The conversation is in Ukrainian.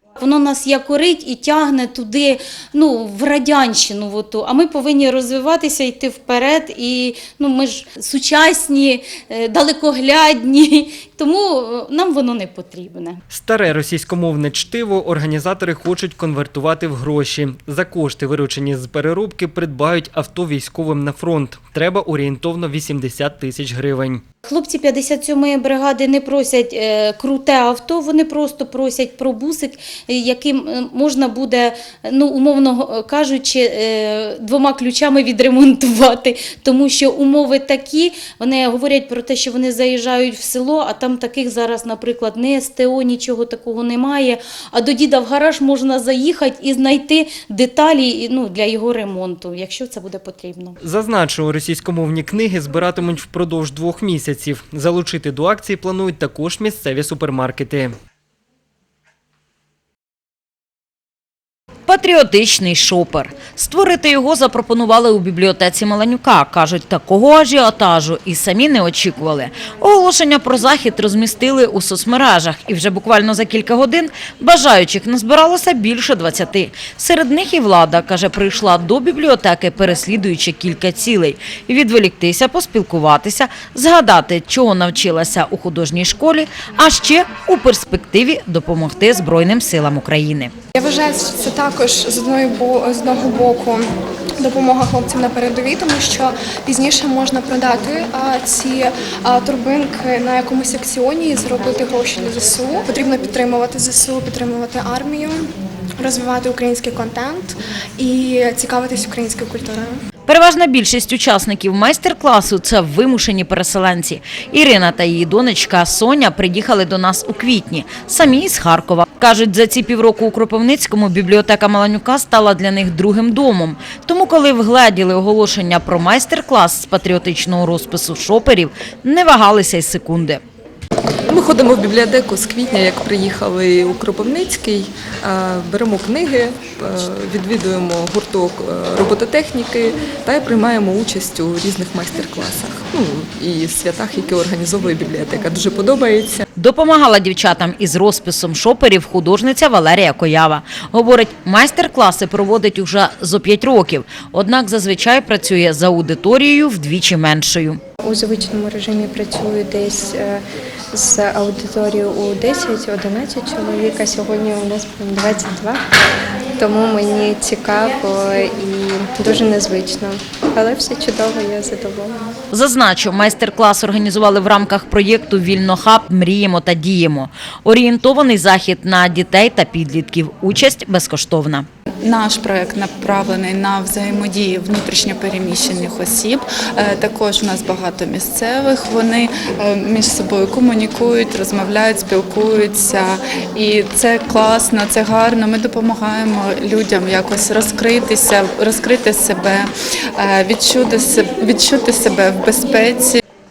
Воно нас якорить і тягне туди, ну, в радянщину. Оту. А ми повинні розвиватися, йти вперед. І ну, ми ж сучасні, е, далекоглядні, тому е, нам воно не потрібне. Старе російськомовне чтиво організатори хочуть конвертувати в гроші. За кошти, виручені з переробки, придбають авто військовим на фронт. Треба орієнтовно 80 тисяч гривень. Хлопці 57-ї бригади не просять е, круте авто, вони просто просять про бусик, е, яким е, можна буде, ну умовно кажучи, е, двома ключами відремонтувати. Тому що умови такі, вони говорять про те, що вони заїжджають в село, а там таких зараз, наприклад, не СТО, нічого такого немає. А до діда в гараж можна заїхати і знайти деталі ну, для його ремонту, якщо це буде потрібно. Зазначу, російськомовні книги збиратимуть впродовж двох місяців. Залучити до акції планують також місцеві супермаркети. Патріотичний шопер. Створити його запропонували у бібліотеці Маланюка. Кажуть, такого ажіотажу і самі не очікували. Оголошення про захід розмістили у соцмережах, і вже буквально за кілька годин бажаючих назбиралося більше 20. Серед них і влада, каже, прийшла до бібліотеки, переслідуючи кілька цілей. Відволіктися, поспілкуватися, згадати, чого навчилася у художній школі, а ще у перспективі допомогти Збройним силам України. Я вважаю, що це також з одного боку допомога хлопцям на передовій, тому що пізніше можна продати ці турбинки на якомусь акціоні і зробити гроші для ЗСУ. Потрібно підтримувати ЗСУ, підтримувати армію, розвивати український контент і цікавитись українською культурою. Переважна більшість учасників майстер-класу це вимушені переселенці. Ірина та її донечка Соня приїхали до нас у квітні, самі з Харкова. Кажуть, за ці півроку у Кропивницькому бібліотека Маланюка стала для них другим домом. Тому, коли вгледіли оголошення про майстер-клас з патріотичного розпису шоперів, не вагалися й секунди. Ходимо в бібліотеку з квітня, як приїхали у Кропивницький, е, беремо книги, е, відвідуємо гурток е, робототехніки та приймаємо участь у різних майстер-класах. Ну і святах, які організовує бібліотека. Дуже подобається. Допомагала дівчатам із розписом шоперів художниця Валерія Коява. Говорить, майстер-класи проводить уже зо 5 років, однак зазвичай працює за аудиторією вдвічі меншою. У звичному режимі працюю десь е, з аудиторією у 10-11 чоловік, а сьогодні у нас 22. Тому мені цікаво і дуже незвично. Але все чудово, я задоволена. Зазначу, майстер-клас організували в рамках проєкту Вільнохаб Мріємо та діємо. Орієнтований захід на дітей та підлітків. Участь безкоштовна. Наш проект направлений на взаємодію внутрішньопереміщених осіб. Е, Також у нас багато місцевих. Вони е, між собою комунікують, розмовляють, спілкуються. І це класно, це гарно. Ми допомагаємо людям якось розкритися, розкрити себе, е, відчути себе, відчути себе в безпеці.